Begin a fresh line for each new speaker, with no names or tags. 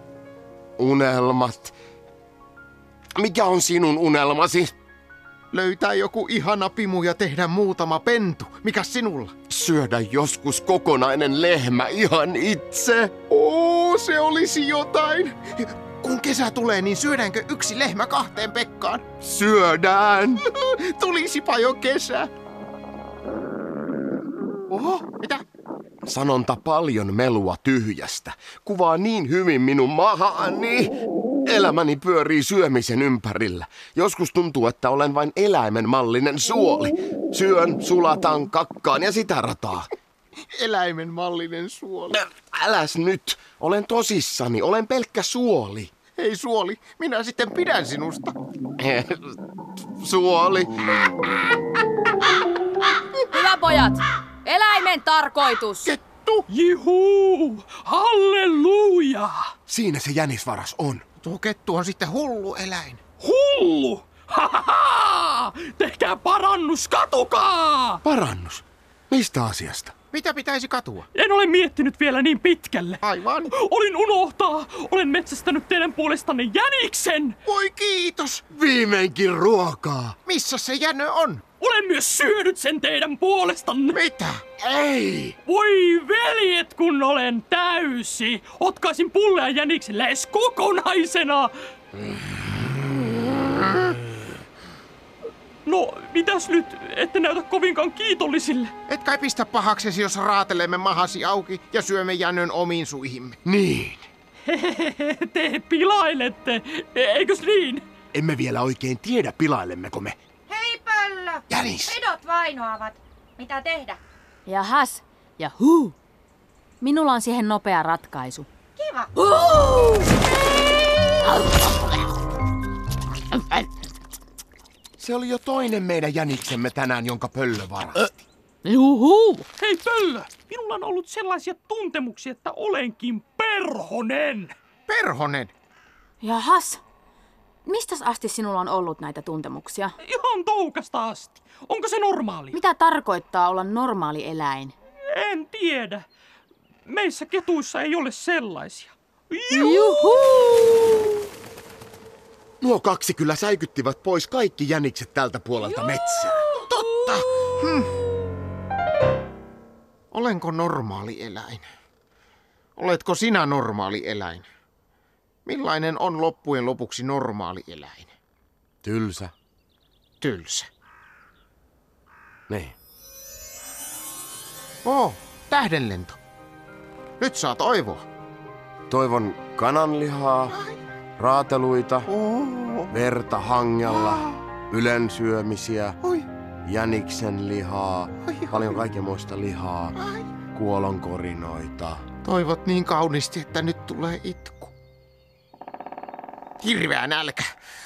Unelmat. Mikä on sinun unelmasi?
Löytää joku ihana pimu ja tehdä muutama pentu. Mikä sinulla?
Syödä joskus kokonainen lehmä ihan itse.
Oo, se olisi jotain. Kun kesä tulee, niin syödäänkö yksi lehmä kahteen pekkaan?
Syödään.
Tulisipa jo kesä. Oho, mitä?
Sanonta paljon melua tyhjästä kuvaa niin hyvin minun mahaani. Elämäni pyörii syömisen ympärillä. Joskus tuntuu, että olen vain eläimen mallinen suoli. Syön, sulatan, kakkaan ja sitä rataa.
Eläimen mallinen suoli.
Äh, Äläs nyt. Olen tosissani. Olen pelkkä suoli.
Ei suoli, minä sitten pidän sinusta.
Eh, Suoli.
Hyvä pojat! Eläimen tarkoitus!
Kettu!
Juhu! Halleluja!
Siinä se jänisvaras on.
Tuo kettu on sitten hullu eläin.
Hullu! Hahaha! Tehkää parannus, katokaa!
Parannus. Mistä asiasta?
Mitä pitäisi katua?
En ole miettinyt vielä niin pitkälle.
Aivan.
Olin unohtaa! Olen metsästänyt teidän puolestanne jäniksen!
Voi kiitos!
Viimeinkin ruokaa.
Missä se jänö on?
Olen myös syönyt sen teidän puolestanne!
Mitä?
Ei.
Voi veljet, kun olen täysi! Otkaisin pullea jäniksen lähes kokonaisena! No, mitäs nyt? Ette näytä kovinkaan kiitollisille.
Et kai pistä pahaksesi, jos raatelemme mahasi auki ja syömme jänön omiin suihimme.
Niin.
Te pilailette, eikös niin?
Emme vielä oikein tiedä, pilailemmeko me.
Hei pöllö!
Jänis.
Pedot vainoavat. Mitä tehdä?
Ja häs ja huu. Minulla on siihen nopea ratkaisu.
Kiva.
Se oli jo toinen meidän jäniksemme tänään, jonka pöllö varasti.
Juhu!
Hei pöllö, minulla on ollut sellaisia tuntemuksia, että olenkin perhonen.
Perhonen,
Ja häs. Mistäs asti sinulla on ollut näitä tuntemuksia?
Ihan toukasta asti. Onko se normaali?
Mitä tarkoittaa olla normaali eläin?
En tiedä. Meissä ketuissa ei ole sellaisia.
Juhu!
Nuo kaksi kyllä säikyttivät pois kaikki jänikset tältä puolelta metsää.
totta! Hm. Olenko normaali eläin? Oletko sinä normaali eläin? Millainen on loppujen lopuksi normaali eläin?
Tylsä.
Tylsä.
Niin.
Oo, tähdenlento. Nyt saa toivoa.
Toivon kananlihaa, raateluita, verta hangella, ylensyömisiä,
Oi,
jäniksen lihaa,
oi.
paljon kaikenmoista lihaa, kuolonkorinoita.
Toivot niin kauniisti, että nyt tulee itku. Hirveä nälkä.